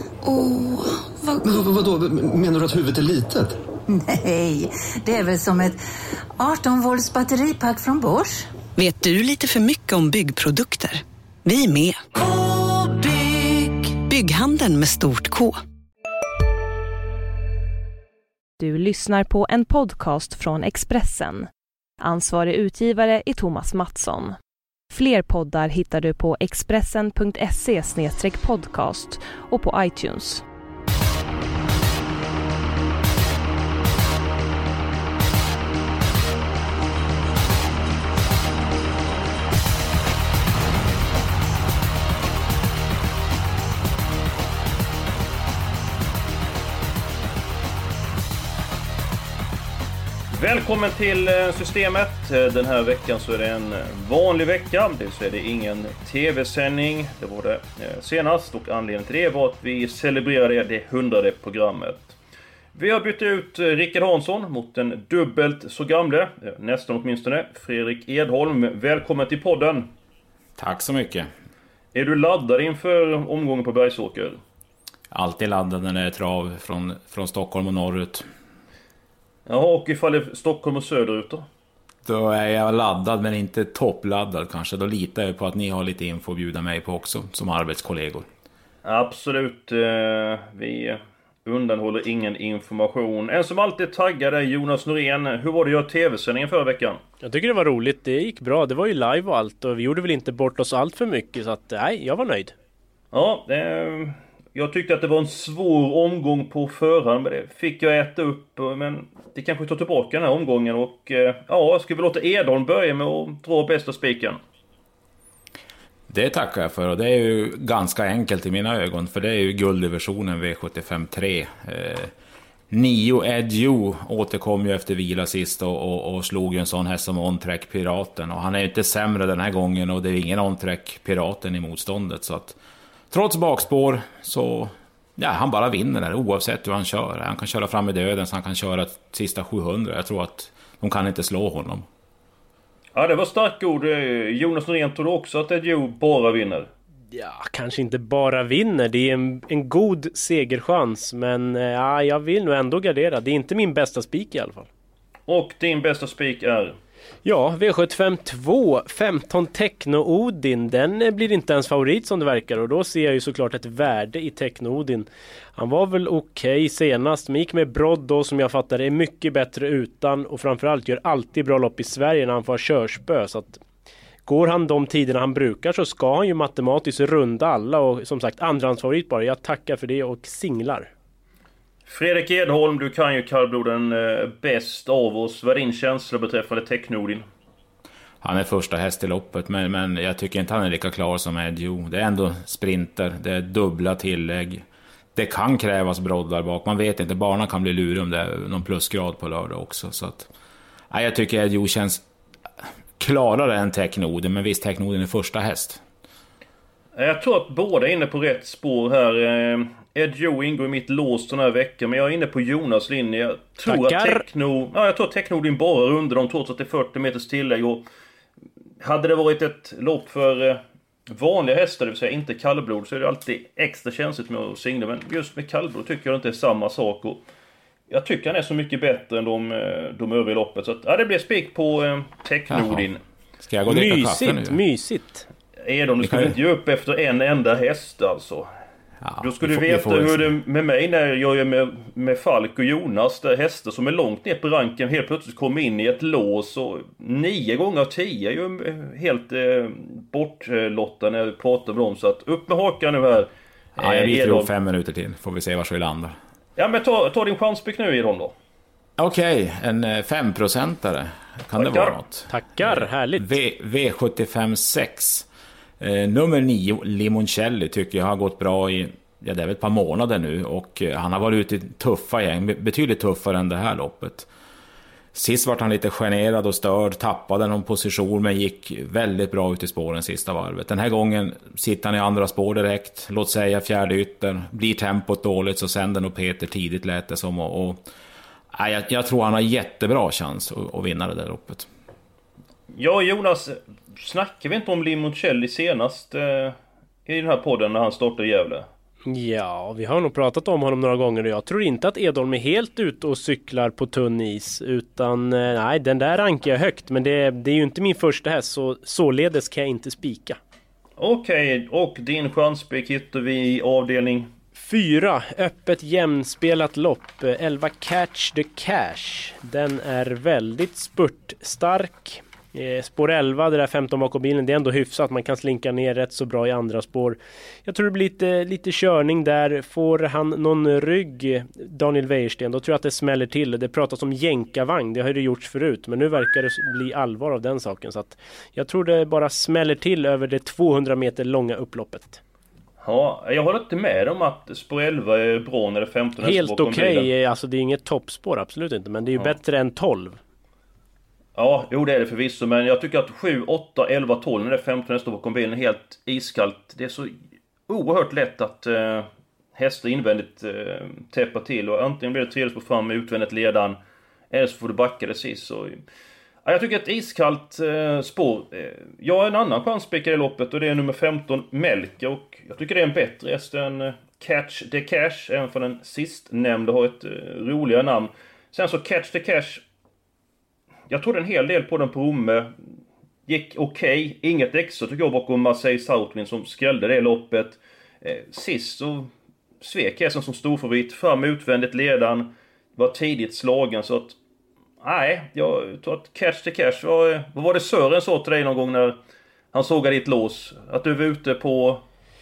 Åh, vad... Men vad, vadå, menar du att huvudet är litet? Nej, det är väl som ett 18 volts batteripack från Bosch. Vet du lite för mycket om byggprodukter? Vi är med. -bygg. Bygghandeln med stort K. Du lyssnar på en podcast från Expressen. Ansvarig utgivare är Thomas Mattsson. Fler poddar hittar du på expressen.se podcast och på iTunes. Välkommen till eh, Systemet. Eh, den här veckan så är det en vanlig vecka. Det är det ingen TV-sändning. Det var det eh, senast och anledningen till det var att vi celebrerade det hundrade programmet. Vi har bytt ut Rickard Hansson mot den dubbelt så gamle, nästan åtminstone, Fredrik Edholm. Välkommen till podden! Tack så mycket! Är du laddad inför omgången på Bergsåker? Alltid laddad när det är trav från, från Stockholm och norrut. Jaha, och ifall det är Stockholm och söderut då? Då är jag laddad, men inte toppladdad kanske. Då litar jag på att ni har lite info att bjuda mig på också, som arbetskollegor. Absolut. Eh, vi undanhåller ingen information. En som alltid är taggad är Jonas Norén. Hur var det att göra TV-sändningen förra veckan? Jag tycker det var roligt. Det gick bra. Det var ju live och allt och vi gjorde väl inte bort oss allt för mycket så att nej, jag var nöjd. Ja, det jag tyckte att det var en svår omgång på förhand, men det fick jag äta upp. Men det kanske tar tillbaka den här omgången och eh, ja, ska vi låta Edholm börja med att dra bästa spiken? Det tackar jag för och det är ju ganska enkelt i mina ögon, för det är ju gulddivisionen V75 3. Eh, Nio Edjo återkom ju efter vila sist och, och, och slog ju en sån häst som OnTrack Piraten. Och han är ju inte sämre den här gången och det är ingen OnTrack Piraten i motståndet. Så att Trots bakspår så... Ja, han bara vinner där oavsett hur han kör. Han kan köra fram i döden så han kan köra sista 700. Jag tror att de kan inte slå honom. Ja, det var starka ord. Jonas Norén tror också att Edjo bara vinner. Ja, kanske inte bara vinner. Det är en, en god segerchans. Men eh, ja, jag vill nog ändå gardera. Det är inte min bästa spik i alla fall. Och din bästa spik är? Ja, V75 2, 15 Techno-Odin, den eh, blir inte ens favorit som det verkar och då ser jag ju såklart ett värde i Techno-Odin. Han var väl okej okay senast, men gick med Brodd då som jag fattar är mycket bättre utan och framförallt gör alltid bra lopp i Sverige när han får körspö. Så att Går han de tiderna han brukar så ska han ju matematiskt runda alla och som sagt andrahandsfavorit bara. Jag tackar för det och singlar. Fredrik Edholm, du kan ju kallbloden eh, bäst av oss. Vad är din känsla beträffande Technodin? Han är första häst i loppet, men, men jag tycker inte han är lika klar som Edjo. Det är ändå sprinter, det är dubbla tillägg. Det kan krävas broddar bak, man vet inte. Barnen kan bli luriga om det är någon plusgrad på lördag också. Så att, nej, jag tycker Edjo känns klarare än Technoden, men visst, Technoden är första häst. Jag tror att båda är inne på rätt spår här. Eh, Ed Joe ingår i mitt lås den här veckan, men jag är inne på Jonas linje. Jag tror Tackar. att Techno... Ja, jag tror att Technodin bara under dem trots att det är 40 meters tillägg och... Hade det varit ett lopp för eh, vanliga hästar, det vill säga inte kallblod, så är det alltid extra känsligt med att singla. Men just med kallblod tycker jag inte är samma sak. Och jag tycker han är så mycket bättre än de, eh, de övriga loppet. Så att, ja, det blir spik på eh, Technodin. Ska jag gå och dricka kaffe nu? Mysigt, mysigt. Edon, du skulle inte ge upp efter en enda häst alltså. Ja, Då skulle du veta hur det är med mig när jag är med, med Falk och Jonas. Där hästar som är långt ner på ranken helt plötsligt kommer in i ett lås och nio gånger av tio är ju helt eh, bortlottade när vi pratar med dem. Så att upp med hakan nu här. Ja, jag biter ihop fem minuter till. Får vi se var vi landar. Ja men ta, ta din chanspick nu Edholm då. Okej, okay, en eh, femprocentare. Kan Tackar. det vara något? Tackar, härligt. V, V75 6. Eh, nummer 9, Limoncelli, tycker jag har gått bra i, ja det är väl ett par månader nu. Och eh, han har varit ute i tuffa gäng, betydligt tuffare än det här loppet. Sist var han lite generad och störd, tappade någon position men gick väldigt bra ut i spåren sista varvet. Den här gången sitter han i andra spår direkt, låt säga fjärde ytter. Blir tempot dåligt så sänder nog Peter tidigt lät det som. Och, och jag, jag, tror han har jättebra chans att, att vinna det där loppet. Ja Jonas, Snackade vi inte om Limoncelli senast? Eh, i den här podden när han startade i Gävle? Ja, vi har nog pratat om honom några gånger och jag tror inte att Edholm är helt ute och cyklar på tunn is. Utan eh, nej, den där rankar jag högt. Men det, det är ju inte min första häst så således kan jag inte spika. Okej, och din chanspik hittar vi i avdelning? Fyra, öppet jämnspelat lopp. 11 Catch the Cash. Den är väldigt spurtstark. Eh, spår 11, det där 15 bakom bilen, det är ändå hyfsat. Man kan slinka ner rätt så bra i andra spår. Jag tror det blir lite, lite körning där. Får han någon rygg, Daniel Wäjersten, då tror jag att det smäller till. Det pratas om jänkarvagn, det har det gjorts förut. Men nu verkar det bli allvar av den saken. Så att jag tror det bara smäller till över det 200 meter långa upploppet. Ja, jag håller inte med om att spår 11 är bra när det är 15 Helt okej, okay. alltså det är inget toppspår, absolut inte. Men det är ju ja. bättre än 12. Ja, jo det är det förvisso. Men jag tycker att 7, 8, 11, 12 när det är 15 hästar bakom bilen helt iskallt. Det är så oerhört lätt att eh, hästar invändigt eh, täppa till. Och antingen blir det tredje spår fram med utvändigt ledan. Eller så får du backa det sist. Så, ja, jag tycker ett iskallt eh, spår. Eh, jag har en annan chanspikare i loppet och det är nummer 15, Melker. Och jag tycker det är en bättre häst än eh, Catch the Cash. Även för den sistnämnde har ett eh, roligare namn. Sen så Catch the Cash jag trodde en hel del på den på Romme. Gick okej. Okay. Inget extra tycker jag bakom Marseille Southwind som skrällde det loppet. Eh, sist så svek hästen som storfavorit. Fram utvändigt ledan. Var tidigt slagen så att... Nej, jag tror att Catch the Cash var... Eh, vad var det Sören sa till dig någon gång när han sågade ditt lås? Att du var ute på